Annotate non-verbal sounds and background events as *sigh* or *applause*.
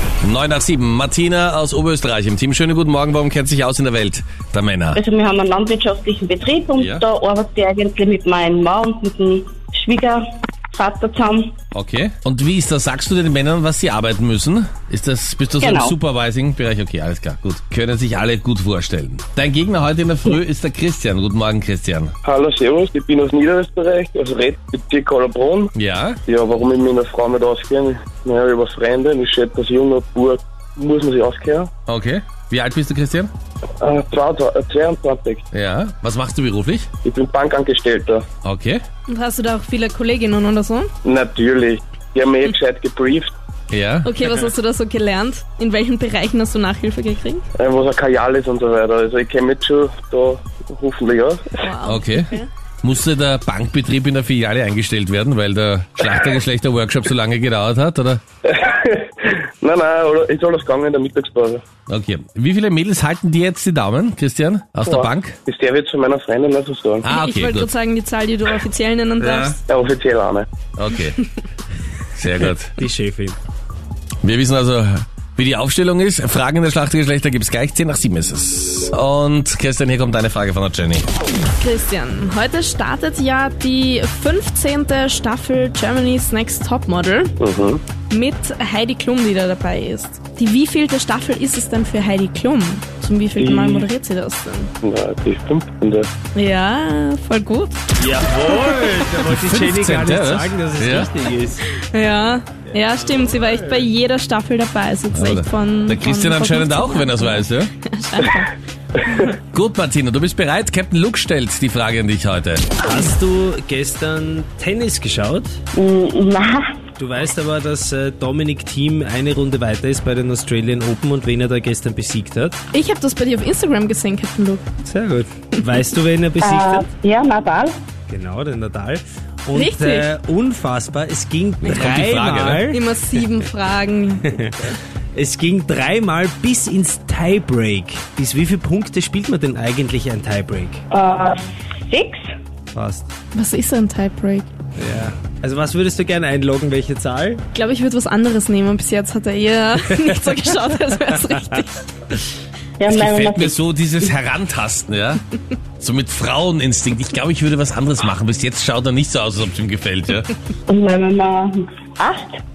9 nach 7. Martina aus Oberösterreich im Team. Schönen guten Morgen. Warum kennt sich aus in der Welt der Männer? Also wir haben einen landwirtschaftlichen Betrieb und Ja. da arbeite ich eigentlich mit meinem Mann und mit dem Schwiegervater zusammen. Okay. Und wie ist das? Sagst du den Männern, was sie arbeiten müssen? Ist das, bist du so Genau. im Supervising-Bereich? Okay, alles klar. Gut. Können sich alle gut vorstellen. Dein Gegner heute in der Früh ist der Christian. Guten Morgen, Christian. Hallo, Servus, ich bin aus Niederösterreich, aus Rett, Bezirk Hollerbrunn. Ja? Ja, warum ich mit einer Frau nicht auskenne? Naja, über Freunde, ich schätze, als junger Bub muss man sich auskehren. Okay. Wie alt bist du, Christian? Äh, 22, äh, 22, Ja. Was machst du beruflich? ich bin Bankangestellter. Okay. Und hast du da auch viele Kolleginnen oder so? Natürlich, die haben *laughs* mich eh gescheit gebrieft, Ja. Okay, was hast du da so gelernt? In welchen Bereichen hast du Nachhilfe gekriegt? äh, was ein Kajal ist und so weiter. Also ich kenne mich schon da hoffentlich aus. *laughs* Wow. Okay. Musste der Bankbetrieb in der Filiale eingestellt werden, weil der Schlachtergeschlechter-Workshop so lange gedauert hat, oder? Nein, nein, oder ist alles gegangen in der Mittagspause. Okay. Wie viele Mädels halten dir jetzt die Daumen, Christian, aus der Ja. Bank? Das darf ich jetzt von meiner Freundin nicht so sagen. Ah, ich okay, wollte gut. gerade sagen, die Zahl, die du offiziell nennen Ja. darfst. Ja, offiziell auch nicht. Okay. Sehr gut. *laughs* Die Chefin. Wir wissen also, wie die Aufstellung ist. Fragen in der Schlachtgeschlechter gibt's gleich. 10 nach 7 ist es. Und Christian, hier kommt eine Frage von der Jenny. Christian, heute startet ja die 15. Staffel Germany's Next Topmodel Mhm. mit Heidi Klum, die da dabei ist. Die wievielte Staffel ist es denn für Heidi Klum? Zum wievielten Mal Die- moderiert sie das denn? Na, die 15. Ja, voll gut. Jawohl, da wollte die Jenny 15., gar nicht was? sagen, dass es Ja. richtig ist. Ja, ja, stimmt. Sie war echt bei jeder Staffel dabei. Ist jetzt echt von, Also, der Christian von, anscheinend von 15 auch, wenn er es weiß, *laughs* ja? Gut, Martina, du bist bereit. Captain Luke stellt die Frage an dich heute. Hast du gestern Tennis geschaut? Mhm. Mm, *laughs* Nein, Du weißt aber, dass äh, Dominic Thiem eine Runde weiter ist bei den Australian Open und wen er da gestern besiegt hat. Ich habe das bei dir auf Instagram gesehen, Captain Luke. Sehr gut. Weißt du, wen er besiegt äh, hat? ja, Nadal. Genau, den Nadal. Und Richtig. Äh, unfassbar, es ging kommt die Frage, ne? dreimal, Immer sieben Fragen. es ging dreimal bis ins Tiebreak. Bis wie viele Punkte spielt man denn eigentlich ein Tiebreak? Äh, sechs? Fast. Was ist ein Tiebreak? Ja. Also was würdest du gerne einloggen, welche Zahl? Ich glaube, ich würde was anderes nehmen. Bis jetzt hat er eher *laughs* nicht so geschaut, als wäre es richtig. Ja, Es nein, gefällt mir natürlich. so dieses Herantasten, ja? So mit Fraueninstinkt. Ich glaube, ich würde was anderes machen. Bis jetzt schaut er nicht so aus, als ob es ihm gefällt, ja? Und nehmen wir acht?